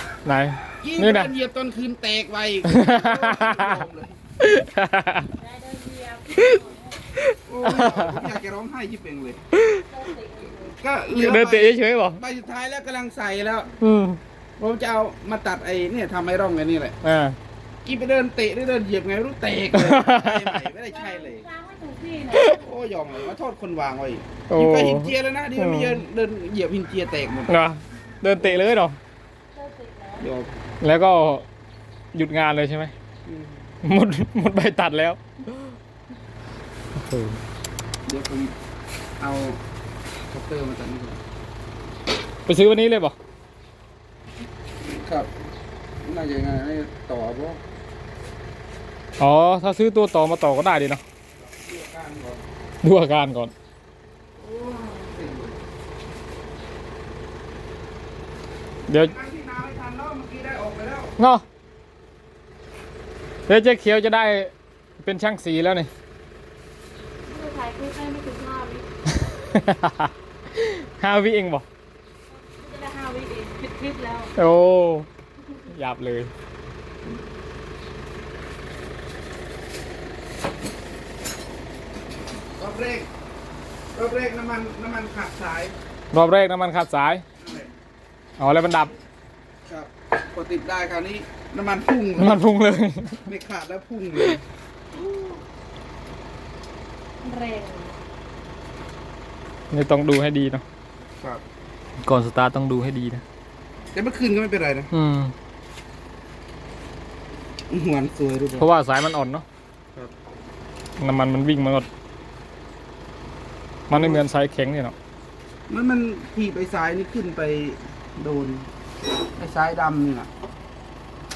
ไหนยิ่งนี่เดินะนเหยียบต้นคืนแตกไปอีก โอ้ยเลยได้เดินเหยียบโอ้ยผมอยากจะร้องไห้ชิบเองเลย ก็เหลือเดินเตะใบเฉยๆบอกใบสุดท้ายแล้วกำลังใส่แล้ว อืมผมจะเอามาตัดไอ้เนี่ยทำไอ้ร่องไอ้นี่แหละ อ่ากี่ไปเดินเตะหรือเดินเหยียบไงไม่รู้เตะเลยใช่ไหมไม่ได้ใช่เลย วางไม่ถูกที่นะโอ้ยอมเลยมาโทษคนวางไว้อีกโอ้ อยู่ใกล้หินเจียแล้วนะที่มันไม่เดินเดินเหยียบหินเจียแตกหมดเนาะเดินเตะเลยเหรอเลิกติดแล้ว ยอมแล้วก็หยุดงานเลยใช่ไหม อืม หมดหมดใบตัดแล้วโอ้โหเดี๋ยวผมเอาคัตเตอร์มาตัดนี่ก่อนไปซื้อวันนี้เลยบอกครับ น่าจะยังไงให้ต่อเพราะอ๋อ ถ้าซื้อตัวต่อมาต่อก็ได้ดีเนาะเรื่องการก่อนดูอาการก่อน โอ้ยเซ็งเลยเดี๋ยวนั่งที่นาไม่ทันแล้วเมื่อกี้ได้ออกไปแล้ว เนาะ เดี๋ยวเจ๊เขียวจะได้เป็นช่างสีแล้วนี่ ไม่ถ่ายคลิปให้ไม่ถึงห้าวิห้าวิเองบอกจะได้ห้าวิเองปิดคลิปแล้ว โอ้หยับเลยรอบแรกรอบแรกน้ำมันน้ำมันขาดสายรอบแรกน้ำมันขาดสายนั่นแหละอ๋อแล้วมันดับครับพอติดได้คราวนี้ น้ำมันพุ่งน้ำมันพุ่งเลย ไม่ขาดแล้วพุ่งเลยแรงนี่ต้องดูให้ดีเนาะครับ ก่อนสตาร์ทต้องดูให้ดีนะแต่เมื่อคืนก็ไม่เป็นไรนะอืมหวานสวยรู้เพป่ะราะว่าสายมันอ่อนเนาะครับน้ำมันมันวิ่งมาหมดมันไม่เหมือนสายแข็งเนี่ยเนาะมันมันทีไปซ้ายนี่ขึ้นไปโดน ไอ้ซ้ายดำนี่น่ะ